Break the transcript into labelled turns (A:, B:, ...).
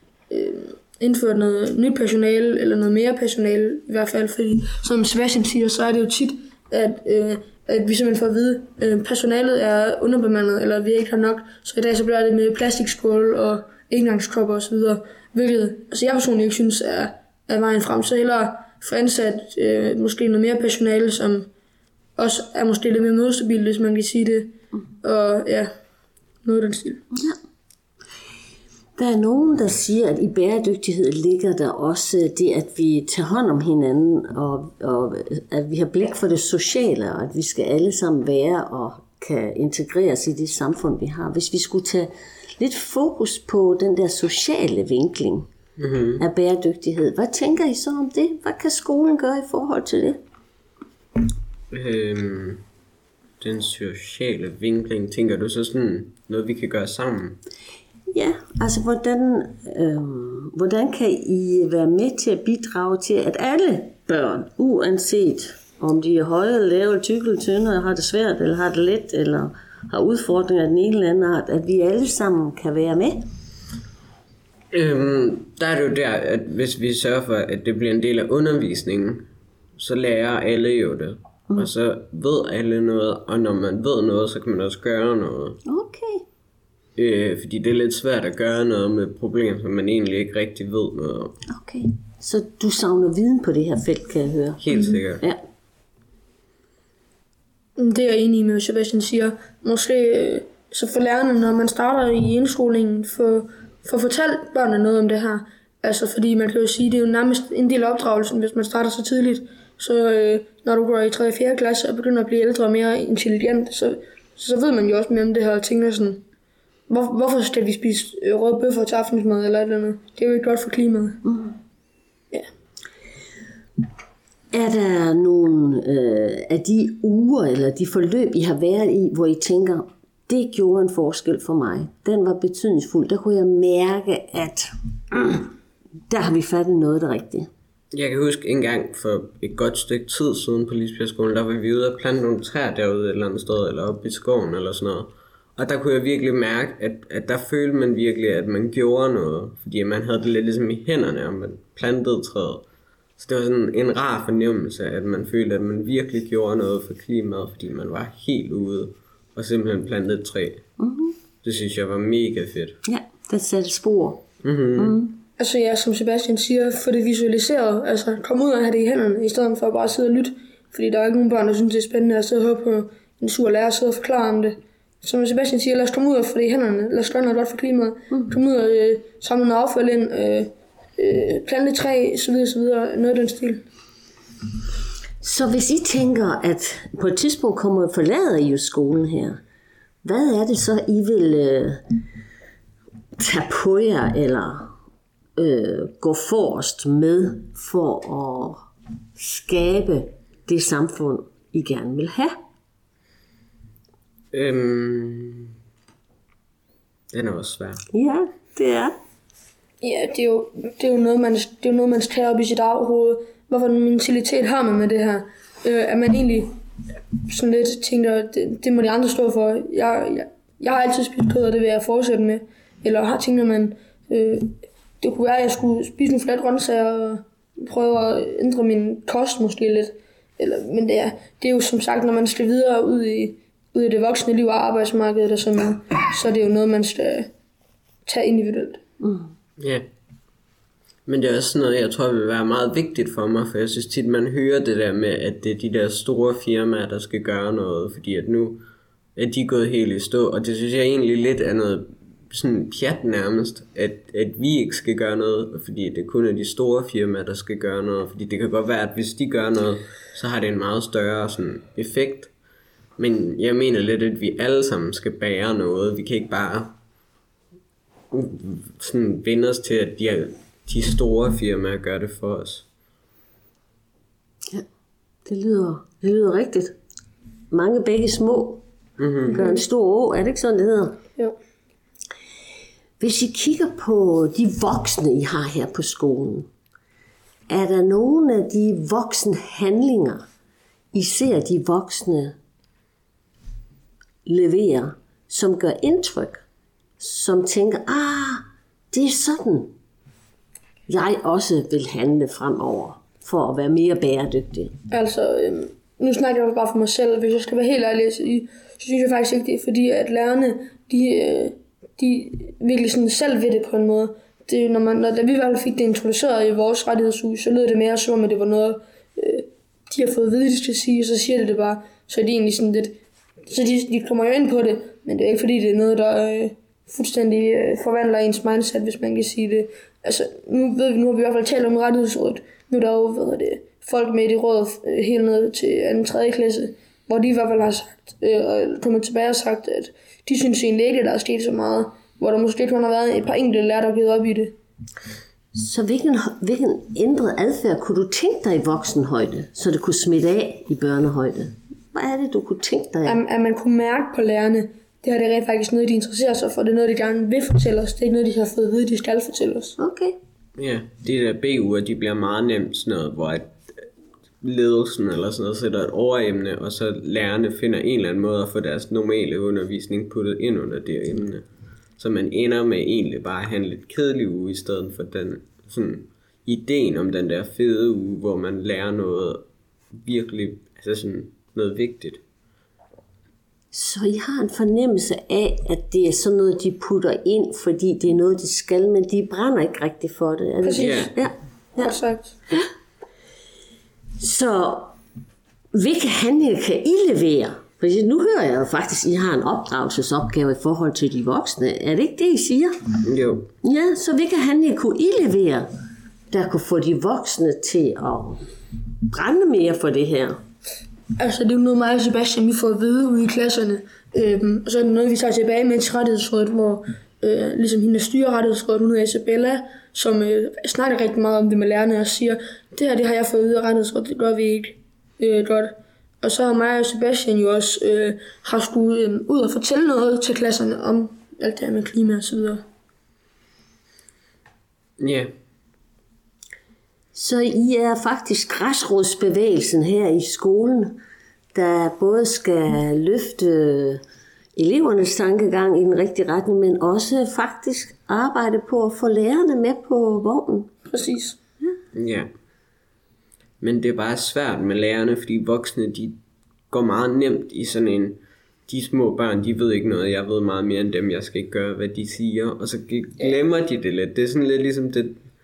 A: øh, indført noget nyt personale, eller noget mere personale i hvert fald, fordi som Sebastian siger, så er det jo tit, at, øh, at vi simpelthen får at vide, at øh, personalet er underbemandet, eller vi ikke har nok, så i dag så bliver det med plastikskål og engangskopper osv., hvilket altså jeg personligt ikke synes er, er vejen frem, så hellere få ansat øh, måske noget mere personale, som også er måske lidt mere modstabilt, hvis man kan sige det, og ja, noget af den stil.
B: Ja. Der er nogen, der siger, at i bæredygtighed ligger der også det, at vi tager hånd om hinanden, og, og at vi har blik for det sociale, og at vi skal alle sammen være og kan integreres i det samfund, vi har. Hvis vi skulle tage lidt fokus på den der sociale vinkling mm-hmm. af bæredygtighed, hvad tænker I så om det? Hvad kan skolen gøre i forhold til det?
C: Øhm, den sociale vinkling, tænker du så sådan noget, vi kan gøre sammen?
B: Ja, altså hvordan, øh, hvordan kan I være med til at bidrage til, at alle børn, uanset om de er høje, lave, tykke tynde, har det svært, eller har det let, eller har udfordringer af den ene eller anden art, at vi alle sammen kan være med?
C: Øhm, der er det jo der, at hvis vi sørger for, at det bliver en del af undervisningen, så lærer alle jo det. Mm. Og så ved alle noget, og når man ved noget, så kan man også gøre noget.
B: Okay.
C: Øh, fordi det er lidt svært at gøre noget med problemer, som man egentlig ikke rigtig ved noget om.
B: Okay. Så du savner viden på det her felt, kan jeg høre.
C: Helt sikkert.
B: Ja.
A: Det er jeg enig med, Sebastian siger. Måske øh, så for lærerne, når man starter i indskolingen, for, for fortalt børnene noget om det her. Altså fordi man kan jo sige, det er jo nærmest en del af opdragelsen, hvis man starter så tidligt. Så øh, når du går i 3. og 4. klasse og begynder at blive ældre og mere intelligent, så, så ved man jo også mere om det her og tænker sådan, hvor, hvorfor skal vi spise øh, røde bøffer til aftensmad eller et eller andet? Det er jo ikke godt for klimaet. Mm. Ja.
B: Er der nogle øh, af de uger eller de forløb, I har været i, hvor I tænker, det gjorde en forskel for mig. Den var betydningsfuld. Der kunne jeg mærke, at mm, der har vi fattet noget af det rigtige.
C: Jeg kan huske en gang for et godt stykke tid siden på Lisbjergskolen, der var vi ude og plante nogle træer derude et eller andet sted, eller oppe i skoven eller sådan noget. Og der kunne jeg virkelig mærke, at, at der følte man virkelig, at man gjorde noget. Fordi man havde det lidt ligesom i hænderne, og man plantede træet. Så det var sådan en rar fornemmelse, at man følte, at man virkelig gjorde noget for klimaet, fordi man var helt ude og simpelthen plantede et træ. Mm-hmm. Det synes jeg var mega fedt.
B: Ja, det satte spor.
C: Mm-hmm. Mm.
A: Altså ja, som Sebastian siger, få det visualiseret. Altså kom ud og have det i hænderne, i stedet for at bare sidde og lytte. Fordi der er ikke nogen børn, der synes, det er spændende at sidde og høre på en sur lærer og sidde og forklare om det. Som Sebastian siger, lad os komme ud og få det i hænderne. Lad os gøre noget godt for klimaet. Mm. Kom ud og øh, samle noget affald ind. Øh, øh, plante træ, så videre, så videre. Noget af den stil.
B: Så hvis I tænker, at på et tidspunkt kommer forlader I jo skolen her, hvad er det så, I vil øh, tage på jer, eller øh, gå forrest med, for at skabe det samfund, I gerne vil have?
C: Øhm, den er også svær.
B: Ja, det er.
A: Ja, det er jo, det er jo noget, man, det er jo noget, man skal op i sit eget hoved. Hvorfor en mentalitet har man med det her? Øh, er man egentlig sådan lidt tænker, det, det må de andre stå for. Jeg, jeg, jeg har altid spist kød, og det vil jeg fortsætte med. Eller har tænkt, at man, øh, det kunne være, at jeg skulle spise nogle flere grøntsager og prøve at ændre min kost måske lidt. Eller, men det er, det er jo som sagt, når man skal videre ud i, ud i det voksne liv og arbejdsmarkedet, og sådan noget, så er det jo noget, man skal tage individuelt.
B: Mm.
C: Ja. Men det er også sådan noget, jeg tror vil være meget vigtigt for mig, for jeg synes tit, man hører det der med, at det er de der store firmaer, der skal gøre noget, fordi at nu er de gået helt i stå, og det synes jeg egentlig lidt er noget sådan pjat nærmest, at, at vi ikke skal gøre noget, fordi det kun er de store firmaer, der skal gøre noget, fordi det kan godt være, at hvis de gør noget, så har det en meget større sådan, effekt. Men jeg mener lidt, at vi alle sammen skal bære noget. Vi kan ikke bare sådan vende os til, at de, de store firmaer gør det for os.
B: Ja, det lyder, det lyder rigtigt. Mange begge små
C: Mm-hmm.
B: gør en stor å, er det ikke sådan, det hedder?
A: Jo.
B: Hvis I kigger på de voksne, I har her på skolen, er der nogle af de voksne handlinger, I ser de voksne leverer, som gør indtryk, som tænker, ah, det er sådan, jeg også vil handle fremover, for at være mere bæredygtig.
A: Altså, øh, nu snakker jeg bare for mig selv. Hvis jeg skal være helt ærlig, så, så synes jeg faktisk ikke, det er fordi, at lærerne, de, øh, de virkelig sådan selv ved det på en måde. Det, når, man, når da vi i hvert fald fik det introduceret i vores rettighedshus, så lød det mere som, at det var noget, øh, de har fået at vide, de skal sige, og så siger det det bare. Så er det egentlig sådan lidt... Så de, de kommer jo ind på det, men det er ikke fordi, det er noget, der øh, fuldstændig øh, forvandler ens mindset, hvis man kan sige det. Altså, nu ved vi, nu har vi i hvert fald talt om rettighedsrådet. Nu er der jo, hvad det, folk med i det råd øh, helt ned til 2. 3. klasse, hvor de i hvert fald har sagt, øh, og kommet tilbage og sagt, at de synes egentlig ikke, at der er sket så meget, hvor der måske kun har været et par enkelte lærere, der har givet op i det.
B: Så hvilken, hvilken ændret adfærd kunne du tænke dig i voksenhøjde, så det kunne smitte af i børnehøjde? Hvad er det, du kunne tænke dig?
A: At, at man kunne mærke på lærerne, det her det er rent faktisk noget, de interesserer sig for. Det er noget, de gerne vil fortælle os. Det er ikke noget, de har fået at vide, de skal fortælle os.
B: Okay.
C: Ja, de der B-uger, de bliver meget nemt sådan noget, hvor at ledelsen eller sådan noget sætter et overemne, og så lærerne finder en eller anden måde at få deres normale undervisning puttet ind under det emne. Så man ender med egentlig bare at have en lidt kedelig uge, i stedet for den sådan, ideen om den der fede uge, hvor man lærer noget virkelig, altså sådan noget vigtigt.
B: Så I har en fornemmelse af, at det er sådan noget, de putter ind, fordi det er noget, de skal, men de brænder ikke rigtig for det. Er det
A: Præcis.
B: det? Ja. ja.
A: Godt sagt.
B: Så hvilke handlinger kan I levere? Fordi nu hører jeg jo faktisk, at I har en opdragelsesopgave i forhold til de voksne. Er det ikke det, I siger?
C: Jo,
B: Ja, så hvilke handlinger kunne I levere, der kunne få de voksne til at brænde mere for det her?
A: Altså, det er jo noget mig og Sebastian, vi får at vide ude i klasserne. Øhm, og så er det noget, vi tager tilbage med til rettighedsrådet, hvor øh, ligesom hende, der styrer rettighedsrådet, hun hedder Isabella, som øh, snakker rigtig meget om det med lærerne og siger, det her, det har jeg fået at vide af rettighedsrådet, det gør vi ikke øh, godt. Og så har mig og Sebastian jo også øh, haft skulle øh, ud og fortælle noget til klasserne om alt det her med klima og så videre.
C: ja,
B: så I er faktisk græsrodsbevægelsen her i skolen, der både skal løfte elevernes tankegang i den rigtige retning, men også faktisk arbejde på at få lærerne med på vognen.
A: Præcis.
C: ja. Men det er bare svært med lærerne, fordi voksne, de går meget nemt i sådan en, de små børn, de ved ikke noget, jeg ved meget mere end dem, jeg skal ikke gøre, hvad de siger, og så glemmer de det lidt. Det er sådan lidt ligesom det,